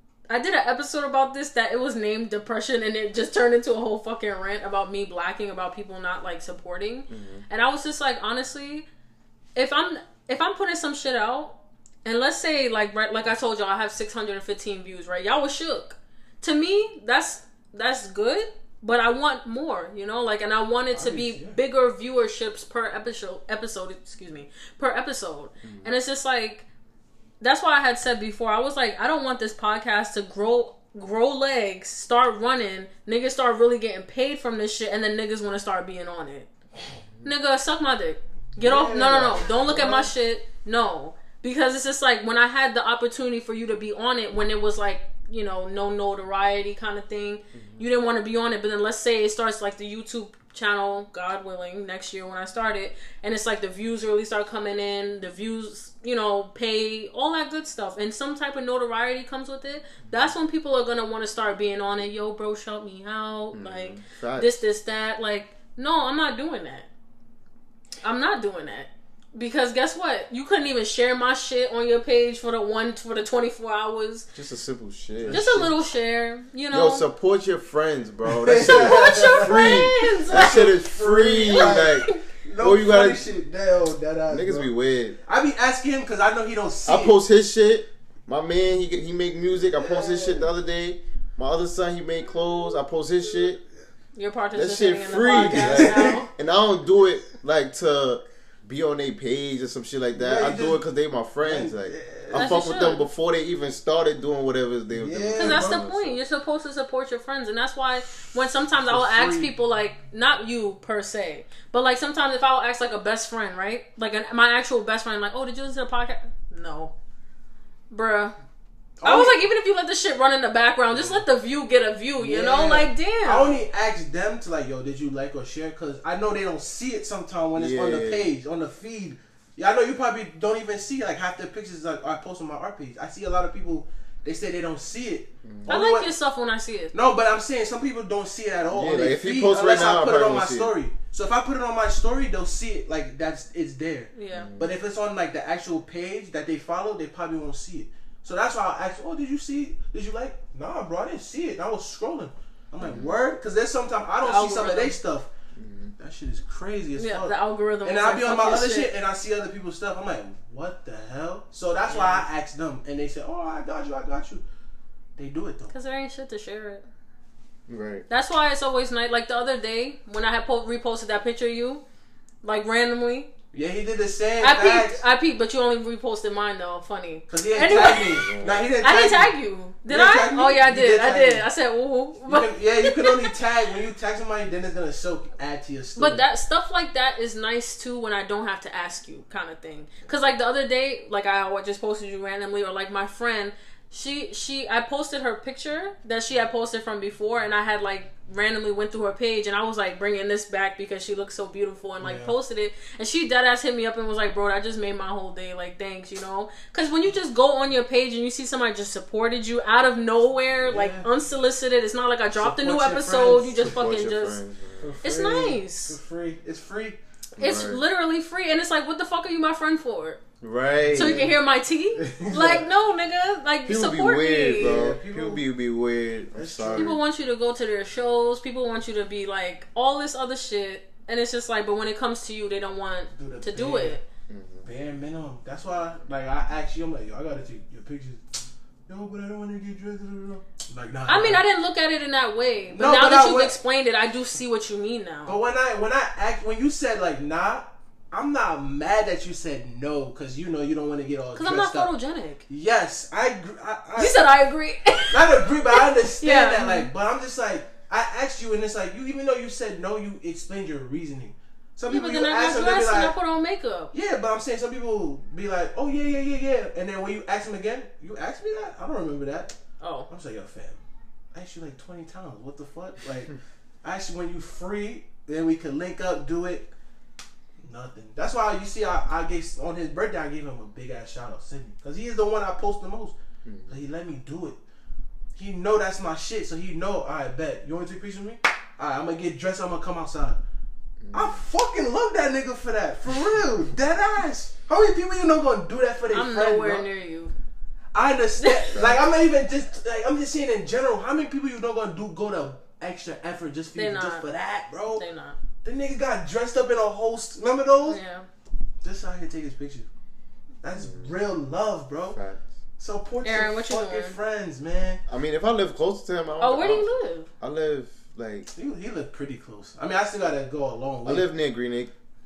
I did an episode about this that it was named depression and it just turned into a whole fucking rant about me blacking about people not like supporting, mm-hmm. and I was just like, honestly, if I'm if I'm putting some shit out, and let's say like right, like I told y'all, I have 615 views, right? Y'all was shook. To me, that's that's good, but I want more, you know, like, and I want it to be yeah. bigger viewerships per episode. Episode, excuse me, per episode, mm. and it's just like that's why I had said before. I was like, I don't want this podcast to grow grow legs, start running, niggas start really getting paid from this shit, and then niggas want to start being on it. Nigga, suck my dick. Get off. No, no, no. Don't look at my shit. No. Because it's just like when I had the opportunity for you to be on it when it was like, you know, no notoriety kind of thing, mm-hmm. you didn't want to be on it. But then let's say it starts like the YouTube channel, God willing, next year when I start it, and it's like the views really start coming in, the views, you know, pay, all that good stuff, and some type of notoriety comes with it. That's when people are gonna want to start being on it. Yo, bro, shout me out. Mm-hmm. Like, Facts. this, this, that. Like, no, I'm not doing that. I'm not doing that. Because guess what? You couldn't even share my shit on your page for the one for the 24 hours. Just a simple shit. Just a little share, you know. Yo, support your friends, bro. That shit Support is your free. friends. That shit is free. Like No Oh, you gotta- funny shit. Damn, that ass, niggas bro. be weird. I be asking him because I know he don't see. I it. post his shit. My man, he he make music. I post his shit the other day. My other son, he made clothes. I post his shit. You're That participating shit in the free. podcast like, and I don't do it like to be on their page or some shit like that. Yeah, I you do just- it because they my friends. Like I fuck with them before they even started doing whatever they were doing. Yeah, Because that's the point. You're supposed to support your friends, and that's why when sometimes I For will ask people like, not you per se, but like sometimes if I will ask like a best friend, right? Like an, my actual best friend, I'm like, oh, did you listen to the podcast? No, bruh. I was like, even if you let the shit run in the background, just let the view get a view. You know, like damn. I only ask them to like, yo, did you like or share? Because I know they don't see it sometimes when it's on the page, on the feed. Yeah, I know you probably don't even see like half the pictures like I post on my art page. I see a lot of people. They say they don't see it. Mm. I like when- your stuff when I see it. No, but I'm saying some people don't see it at all. Yeah, on their like, if you feed post right unless now, I I put it on my see it. story. So if I put it on my story, they'll see it like that's it's there. Yeah. Mm. But if it's on like the actual page that they follow, they probably won't see it. So that's why I asked, oh, did you see? Did you like? Nah, bro, I didn't see it. I was scrolling. I'm like, mm-hmm. word, because there's sometimes I don't The see some of their stuff. Mm-hmm. That shit is crazy as Yeah, fuck. the algorithm. and I'll be on my other shit. and I see other people's stuff. I'm like, what the hell? So that's why I asked them, and they said, oh, I got you, I got you. They do it though. Cause there ain't shit to share it. Right. That's why it's always nice. Like the other day when I had po- reposted that picture of you, like randomly. Yeah, he did the same. I peeped. I peeped, but you only reposted mine though. Funny. Cause he didn't Anyway. tag me. Nah, he didn't. Tag I didn't tag you. Did didn't I? tag? Oh yeah, I did. did I did. me. I said ooh. You But, can- yeah, you can only tag when you tag somebody, then it's gonna soak add to your story. but that stuff like that is nice too when I don't have to ask you, kind of thing. Cause like the other day, like I just posted you randomly, or like my friend, she she I posted her picture that she had posted from before, and I had like randomly went through her page, and I was like bringing this back because she looked so beautiful, and like Yeah. posted it, and she dead ass hit me up and was like, bro, I just made my whole day. Like thanks, you know. Cause when you just go on your page and you see somebody just supported you out of nowhere, like unsolicited, it's not like I dropped a new episode. friends. You just Support fucking just. friends, For man. It's nice. For free. It's free. It's Right. literally free, and it's like, what the fuck are you my friend for? Right. So you can hear my tea? like, no, nigga. Like, People be support weird, me. bro. Yeah, people, people- be be weird. I'm sorry. People want you to go to their shows. People want you to be like all this other shit, and it's just like, but when it comes to you, they don't want Do the to do it. Mm-hmm. Bare minimum. That's why, like, I asked you, I'm like, yo, I gotta take your pictures. no, but I don't want to get dressed. Like, nah. I mean, nah. I didn't look at it in that way, but No, now but that I you've went- explained it, I do see what you mean now. But when I when I act when you said like nah, I'm not mad that you said no because you know you don't want to get all Because I'm not up. photogenic. Yes, I, agree- I, I You said I agree. not agree, but I understand Yeah. that. Like, but I'm just like I asked you, and it's like you even though you said no, you explained your reasoning. Some Yeah, people but you then I ask them, they be and I put on makeup. yeah, but I'm saying some people be like, oh yeah, yeah, yeah, yeah, and then when you ask them again, you asked me that, I don't remember that. Oh, I'm like, yo, fam, I asked you like 20 times. What the fuck? Like, I asked you when you free, then we could link up, do it. Nothing. That's why you see, I, I gave on his birthday, I gave him a big ass shout out, Sydney, because he is the one I post the most. Mm-hmm. So he let me do it. He know that's my shit, so he know. I bet you want to take pictures with me. All right, I'm gonna get dressed. I'm gonna come outside. Mm-hmm. I fucking love that nigga for that, for real, dead ass. How many people you know gonna do that for their I'm friend, nowhere bro? near you. I understand. like I'm not even just like I'm just saying in general. How many people you know gonna do go to extra effort just for you, just for that, bro? They're not. The nigga got dressed up in a host. St- remember those? Yeah. Just out here taking his picture. That's real love, bro. Facts. Support Aron, your what fucking doing? friends, man. I mean, if I live close to him, I don't, Oh, where do you live? I live like He, he lived pretty close. I mean, I still gotta go a long way. I live near Green Acre.